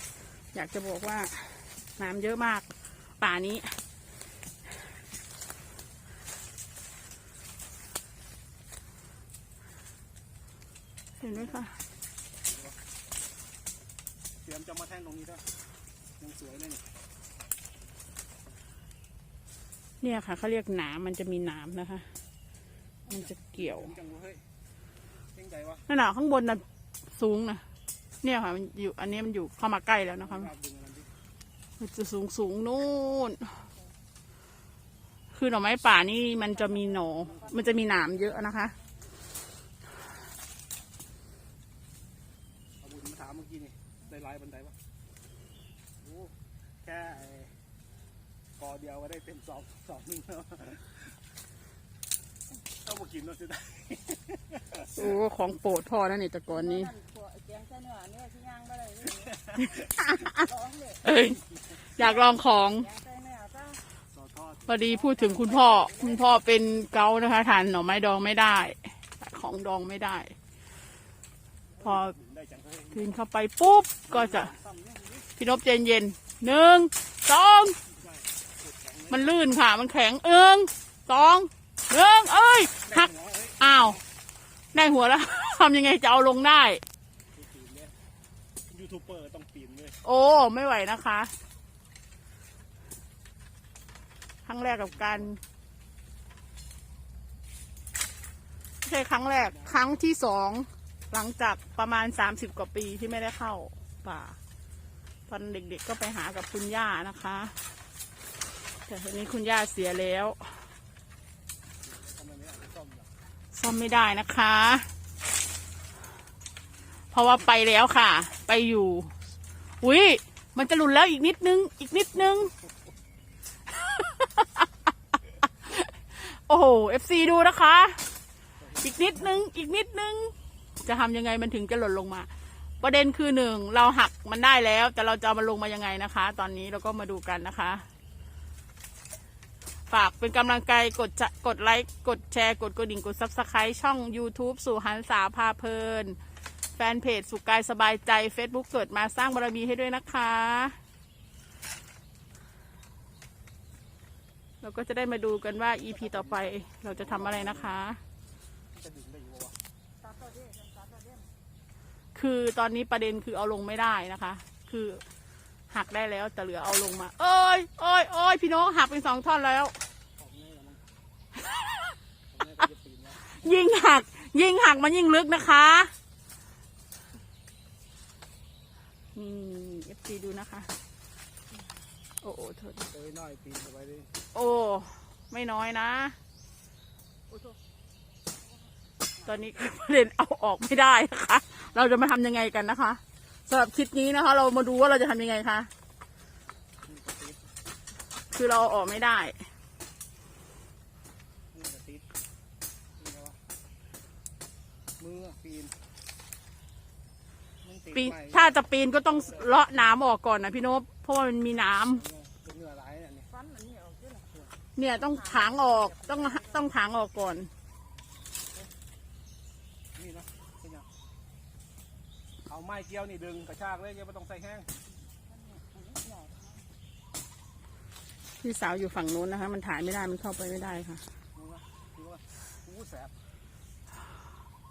อยากจะบอกว่าน้ำเยอะมากป่านี้ เห็นไหมคะ เตรีย มจะมาแท่งตรงนี้ด้วยยังสวยเลยนี่เนี่ยค่ะเขาเรียกหนามมันจะมีหนามนะคะ มันจะเกี่ยวจังเว้ยเพ่งใจวะนั่นน่ะข้างบนน่ะสูงนะเนี่ยค่ะมันอยู่อันนี้มันอยู่เข้ามาใกล้แล้วนะคะภาพดึงอันนั้นดิมันจะสูงสูงนู่นคือหน่อไม้ป่านี่มันจะมีหนอมันจะมีหนามเยอะนะคะ เอาบุญมาถามเมื่อกี้นี่ได้ลายบันไดปะโอ้แค่ไอ้ก อเดียวก็ได้เต็มสองสองนึงแล้วเอามากินเนาะจะได้โอ้ของโปรดพ่อนั่นนี่แต่ก่อนนี้ตัวแกงใส่เนื้อเนื้อที่ย่างไปเลยร้องเลยเอ้ยอยากลองของแกงใส่เนื้อจ้าซอทอดพอดีพูดถึงคุณพ่อ คุณพ่อเป็นเกาต์นะคะทานหน่อไม้ดองไม่ได้ ของดองไม่ได้ พอได้จังเลย กินเข้าไปปุ๊บก็จะพี่นพเจนเย็นหนึ่งสอง มันลื่นค่ะ มันแข็งเอิงสองหนึ่งเอ้ยหักอ้าวได้หัวแล้ว ทำยังไงจะเอาลงได้ ยูทูบเบอร์ต้องปีนเลยโอ้ ไม่ไหวนะคะ ครั้งแรกกับการไม่ใช่ครั้งแรก ครั้งที่สอง หลังจากประมาณสามสิบกว่าปีที่ไม่ได้เข้าป่า ตอนเด็กๆก็ไปหากับคุณย่านะคะ แต่ทีนี้คุณย่าเสียแล้ว ซ่อมไม่ได้นะคะ เพราะว่าไปแล้วค่ะ ไปอยู่ อุ้ยมันจะหลุดแล้วอีกนิดนึง อีกนิดนึง โอ้โห FC ดูนะคะ อีกนิดนึง อีกนิดนึง จะทำยังไงมันถึงจะหล่นลงมาประเด็นคือหนึ่งเราหักมันได้แล้ว แต่เราจะเอาลงมายังไงนะคะ ตอนนี้เราก็มาดูกันนะคะ ฝากเป็นกำลังใจกดจะกดไลค์กดแชร์ กดกระดิ่งกดซับสไคร b ์ช่อง YouTube สู่หันสาพาเพลิน แฟนเพจสุขกายสบายใจ Facebook เกิดมาสร้างบารมีให้ด้วยนะคะ เราก็จะได้มาดูกันว่า EP ต่อไปเราจะทำอะไรนะคะ คือตอนนี้ประเด็นคือเอาลงไม่ได้นะคะ คือ หักได้แล้วแต่เหลือเอาลงมาเอ้ยเอ้ยเอ้ยพี่น้องหักเป็นสองท่อนแล้ว ยิ่งหัก ยิ่งหักมันยิ่งลึกนะคะนี่เอฟซีดูนะคะ โอ้โหโทษเอ้ยน้อยปีนเข้าไปดิโอ้ ไม่น้อยนะ ตอนนี้ประเด็นเอาออกไม่ได้นะคะ เราจะมาทำยังไงกันนะคะ สำหรับคลิปนี้นะคะ เรามาดูว่าเราจะทำยังไงคะนี่กระติดคือเราเอาออกไม่ได้นี่กระติดนี่ไงวะมืออะปีนมันติดปีนใหม่ถ้าจะปีนก็ต้องเลาะน้ำออกก่อนนะพี่นพเพราะว่ามันมีน้ำเป็นเนื้อร้ายเนี่ยฟันมันเหนียวด้วยนะเนี่ยต้องถางออกต้องต้องถางออกก่อนนี่เนาะเป็นยังเอา ไม้เกี่ยวนี่ดึงกระชากเลยอย่าไม่ต้องใส่แห้งพี่สาวอยู่ฝั่งนู้นนะคะ มันถ่ายไม่ได้มันเข้าไปไม่ได้ค่ะ ดูว่าดูว่าอู้แสบ